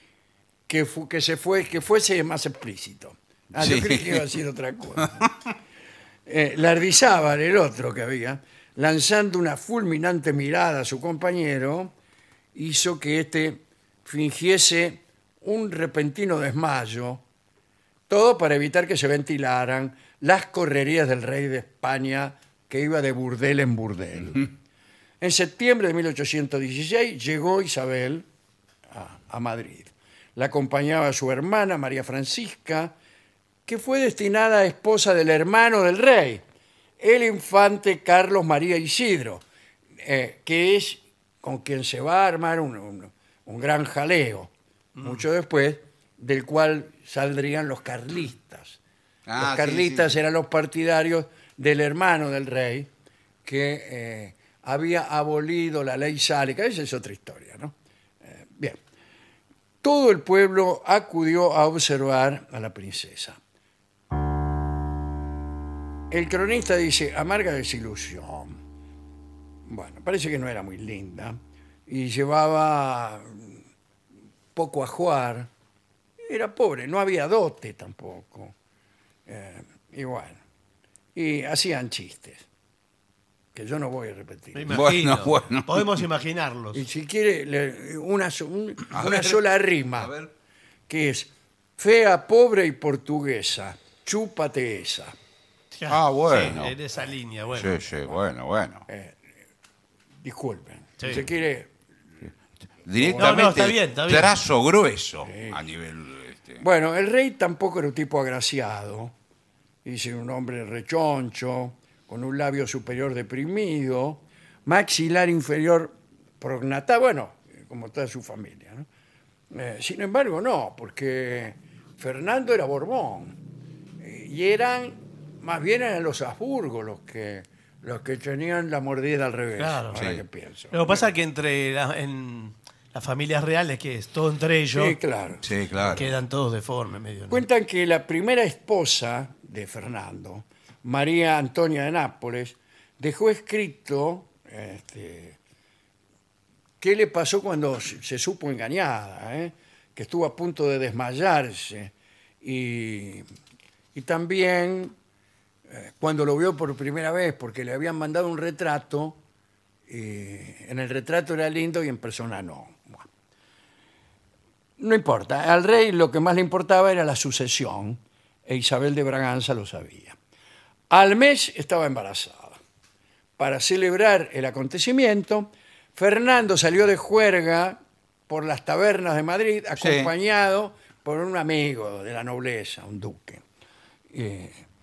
que, fu- que, se fue, que fuese más explícito. Ah, yo Sí. creí que iba a decir otra cosa. Eh, Lardizábal, el otro que había, lanzando una fulminante mirada a su compañero, hizo que éste fingiese un repentino desmayo, todo para evitar que se ventilaran las correrías del rey de España que iba de burdel en burdel. En septiembre de 1816 llegó Isabel a, a Madrid. La acompañaba su hermana María Francisca, que fue destinada a esposa del hermano del rey, el infante Carlos María Isidro, eh, que es con quien se va a armar un, un- un gran jaleo, mucho después, del cual saldrían los carlistas. Ah, los sí, carlistas sí. eran los partidarios del hermano del rey, que eh, había abolido la ley sálica. Esa es otra historia, ¿no? Eh, bien todo el pueblo acudió a observar a la princesa. El cronista dice, amarga desilusión. Bueno, parece que no era muy linda. Y llevaba mm, poco a jugar. Era pobre, no había dote tampoco. Eh, y bueno, y hacían chistes, que yo no voy a Me repetir. imagino. Bueno, bueno. Podemos imaginarlos. Y si quiere, le- una, so- un- A una ver. sola rima, A ver. que es fea, pobre y portuguesa, chúpate esa. Ah, bueno. Sí, en esa línea, bueno. Sí, sí, bueno, bueno. Eh. Disculpen. Sí. Si quiere, Directamente, No, no, está bien, está bien. trazo grueso a nivel. este, Bueno, el rey tampoco era un tipo agraciado. Dice un hombre rechoncho, con un labio superior deprimido, maxilar inferior prognatado, bueno, como toda su familia. ¿no? Eh, sin embargo, no, porque Fernando era Borbón eh, y eran, más bien eran los Habsburgo los que, los que tenían la mordida al revés, Claro. ahora Sí. que pienso. Lo que pasa es que entre la- en las familias reales, que es todo entre ellos, Sí, claro. Sí, claro. quedan todos deformes medio. ¿no? Cuentan que la primera esposa de Fernando, María Antonia de Nápoles, dejó escrito este, qué le pasó cuando se se supo engañada, ¿eh? que estuvo a punto de desmayarse y, y también eh, cuando lo vio por primera vez, porque le habían mandado un retrato, y Eh, en el retrato era lindo y en persona no. Bueno. No importa, al rey lo que más le importaba era la sucesión, e Isabel de Braganza lo sabía. Al mes estaba embarazada. Para celebrar el acontecimiento, Fernando salió de juerga por las tabernas de Madrid, Sí. acompañado por un amigo de la nobleza, un duque. Eh,